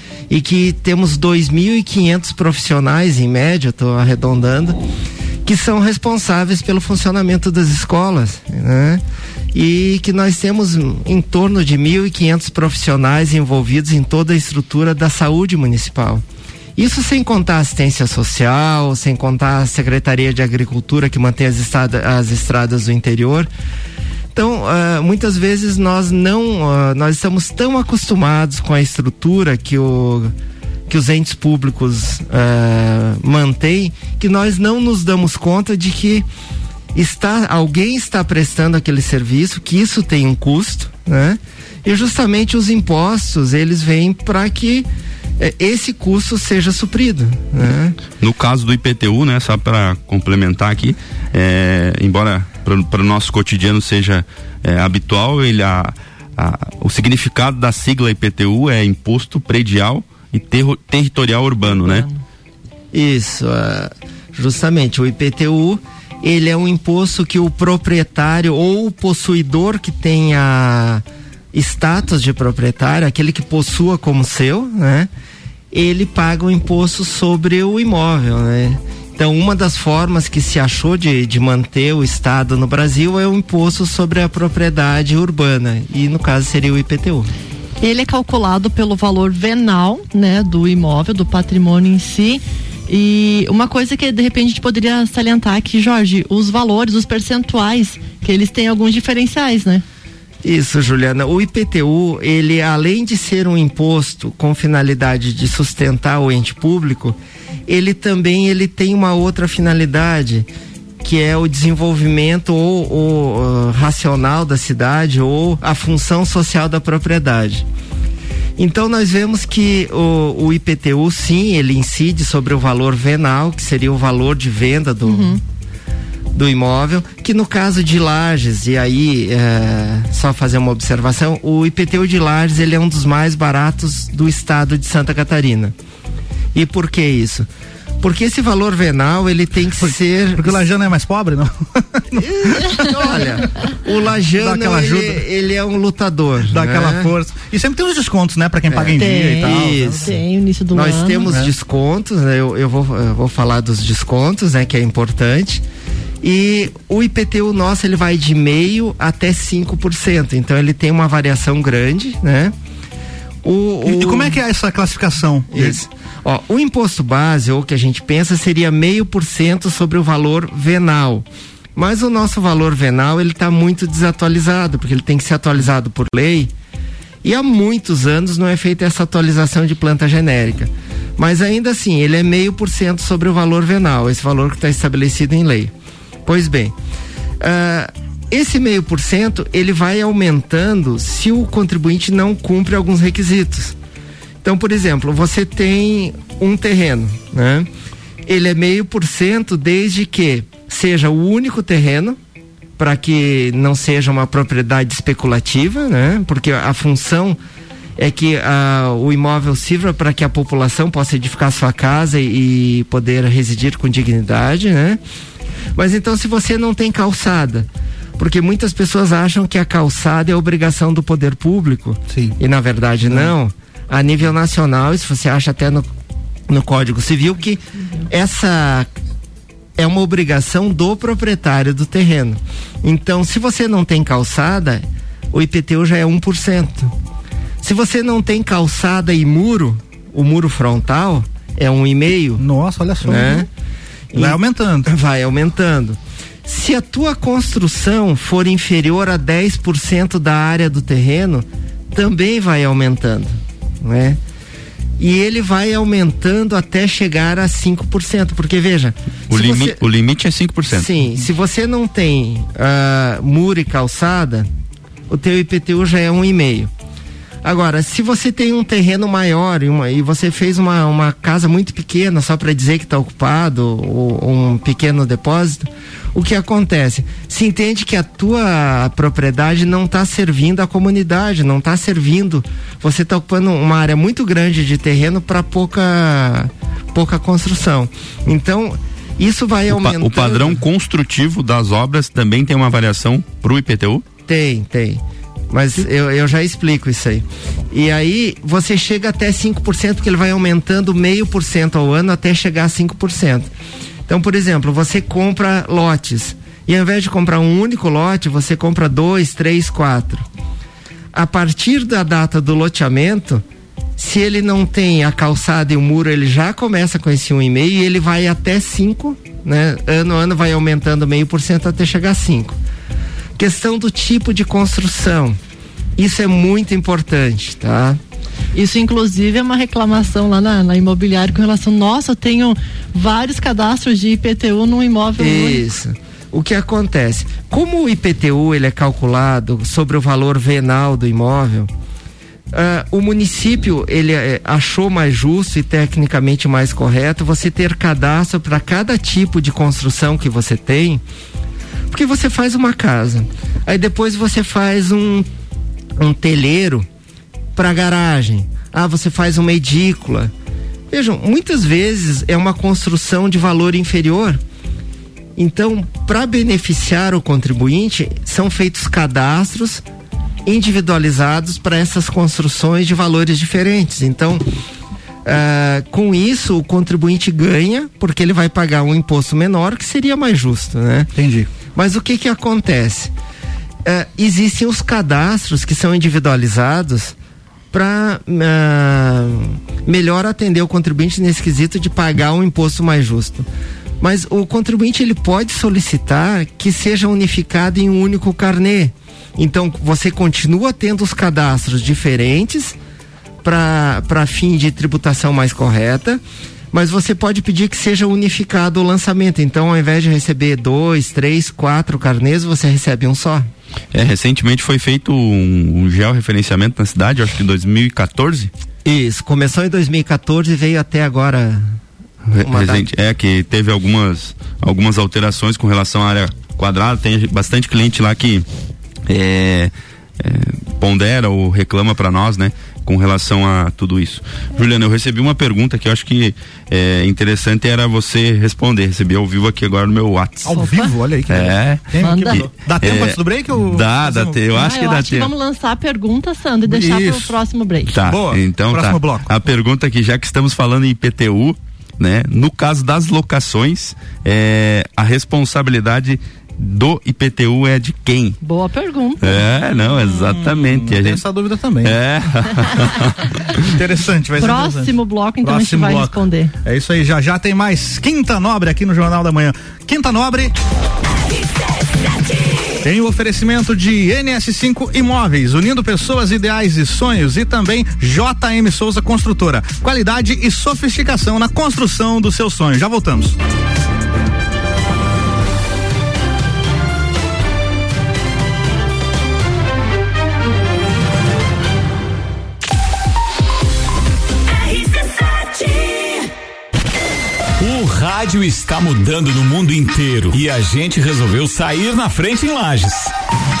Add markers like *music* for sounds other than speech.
e que temos 2.500 profissionais em média, estou arredondando, que são responsáveis pelo funcionamento das escolas, né? E que nós temos em torno de 1.500 profissionais envolvidos em toda a estrutura da saúde municipal. Isso sem contar assistência social, sem contar a Secretaria de Agricultura que mantém as, as estradas do interior. Então, uh, muitas vezes nós não, uh, nós estamos tão acostumados com a estrutura que o que os entes públicos uh, mantêm, que nós não nos damos conta de que está alguém está prestando aquele serviço, que isso tem um custo, né? E justamente os impostos eles vêm para que eh, esse custo seja suprido. Né? No caso do IPTU, né, só para complementar aqui, é, embora para o nosso cotidiano seja é, habitual, ele a, a, o significado da sigla IPTU é imposto predial e ter, territorial urbano, né? Isso, uh, justamente o IPTU ele é um imposto que o proprietário ou o possuidor que tenha status de proprietário, aquele que possua como seu, né? Ele paga o imposto sobre o imóvel, né? Então, uma das formas que se achou de, de manter o Estado no Brasil é o imposto sobre a propriedade urbana, e no caso seria o IPTU. Ele é calculado pelo valor venal, né, do imóvel, do patrimônio em si. E uma coisa que de repente a gente poderia salientar aqui, Jorge, os valores, os percentuais, que eles têm alguns diferenciais, né? Isso, Juliana. O IPTU, ele além de ser um imposto com finalidade de sustentar o ente público, ele também ele tem uma outra finalidade, que é o desenvolvimento ou, ou uh, racional da cidade ou a função social da propriedade. Então nós vemos que o, o, IPTU sim, ele incide sobre o valor venal, que seria o valor de venda do, uhum. do imóvel, que no caso de Lages, e aí é, só fazer uma observação, o IPTU de Lages ele é um dos mais baratos do estado de Santa Catarina. E por que isso? Porque esse valor venal, ele tem que Por, ser. Porque o Lajano é mais pobre, não? *laughs* Olha, o Lajano, ele, ele, é um lutador. Dá né? aquela força. E sempre tem os descontos, né? Pra quem é. paga em tem, dia e tal. Isso. Tem, início do Nós ano. temos né? descontos, né? Eu, eu, vou, eu vou falar dos descontos, né? Que é importante. E o IPTU nosso, ele vai de meio até 5%. Então ele tem uma variação grande, né? O, o... E como é que é essa classificação? Isso. Ó, o imposto base, ou que a gente pensa, seria meio por cento sobre o valor venal. Mas o nosso valor venal ele está muito desatualizado, porque ele tem que ser atualizado por lei. E há muitos anos não é feita essa atualização de planta genérica. Mas ainda assim, ele é meio por cento sobre o valor venal, esse valor que está estabelecido em lei. Pois bem, uh, esse meio por cento ele vai aumentando se o contribuinte não cumpre alguns requisitos. Então, por exemplo, você tem um terreno, né? Ele é meio por cento desde que seja o único terreno para que não seja uma propriedade especulativa, né? Porque a função é que o imóvel sirva para que a população possa edificar sua casa e, e poder residir com dignidade, né? Mas então se você não tem calçada, porque muitas pessoas acham que a calçada é obrigação do poder público. Sim. E na verdade não. não. A nível nacional, isso você acha até no, no Código Civil que essa é uma obrigação do proprietário do terreno. Então, se você não tem calçada, o IPTU já é 1%. Se você não tem calçada e muro, o muro frontal é um e meio. Nossa, olha só. Né? *laughs* Vai aumentando. Vai aumentando. Se a tua construção for inferior a 10% da área do terreno, também vai aumentando, né? E ele vai aumentando até chegar a 5%, porque veja, o, limi você, o limite é 5%. Sim, se você não tem uh, muro e calçada, o teu IPTU já é um e meio. Agora, se você tem um terreno maior e, uma, e você fez uma, uma casa muito pequena só para dizer que está ocupado ou, ou, um pequeno depósito, o que acontece? Se entende que a tua propriedade não está servindo a comunidade, não está servindo. Você está ocupando uma área muito grande de terreno para pouca pouca construção. Então isso vai aumentando. O padrão construtivo das obras também tem uma variação para o IPTU? Tem, tem. Mas eu, eu já explico isso aí. E aí você chega até 5%, que ele vai aumentando meio por cento ao ano até chegar a 5%. Então, por exemplo, você compra lotes. E ao invés de comprar um único lote, você compra dois, três, quatro. A partir da data do loteamento, se ele não tem a calçada e o muro, ele já começa com esse um e meio e ele vai até 5, né? Ano a ano vai aumentando meio por cento até chegar a 5. Questão do tipo de construção. Isso é muito importante, tá? Isso, inclusive, é uma reclamação lá na, na imobiliária com relação, nossa, eu tenho vários cadastros de IPTU num imóvel Isso. Único. O que acontece? Como o IPTU ele é calculado sobre o valor venal do imóvel, Uh, o município ele uh, achou mais justo e tecnicamente mais correto você ter cadastro para cada tipo de construção que você tem, porque você faz uma casa, aí depois você faz um um telheiro para garagem, ah você faz uma edícula. Vejam, muitas vezes é uma construção de valor inferior. Então, para beneficiar o contribuinte, são feitos cadastros individualizados para essas construções de valores diferentes. Então, uh, com isso, o contribuinte ganha, porque ele vai pagar um imposto menor, que seria mais justo, né? Entendi. Mas o que que acontece? Uh, existem os cadastros que são individualizados para uh, ah, melhor atender o contribuinte nesse quesito de pagar um imposto mais justo. Mas o contribuinte ele pode solicitar que seja unificado em um único carnê. Então você continua tendo os cadastros diferentes para fim de tributação mais correta, mas você pode pedir que seja unificado o lançamento. Então, ao invés de receber dois, três, quatro carnês, você recebe um só. É, recentemente foi feito um, um georreferenciamento na cidade, acho que em 2014. Isso, começou em 2014 e veio até agora. Recente, é que teve algumas algumas alterações com relação à área quadrada. Tem bastante cliente lá que é, é, pondera ou reclama para nós, né? Com relação a tudo isso. Juliana, eu recebi uma pergunta que eu acho que é interessante era você responder. Recebi ao vivo aqui agora no meu WhatsApp. Ao vivo? Olha aí que É. Manda. Que, dá tempo é, antes do break? Ou dá, dá tempo. Eu ah, acho eu que dá acho tempo. Que vamos lançar a pergunta, Sandro, e deixar para o próximo break. Tá. Boa. Então Próximo tá. bloco. A pergunta aqui, já que estamos falando em IPTU, né? No caso das locações, é, a responsabilidade do IPTU é de quem? Boa pergunta. É, não, exatamente. Hum, gente... essa dúvida também. É. *laughs* interessante, vai Próximo ser Próximo bloco, então Próximo a gente vai bloco. responder. É isso aí, já já tem mais Quinta Nobre aqui no Jornal da Manhã. Quinta Nobre. Tem o oferecimento de NS5 Imóveis, unindo pessoas, ideais e sonhos, e também JM Souza Construtora. Qualidade e sofisticação na construção do seu sonho. Já voltamos. Rádio está mudando no mundo inteiro e a gente resolveu sair na frente em Lages.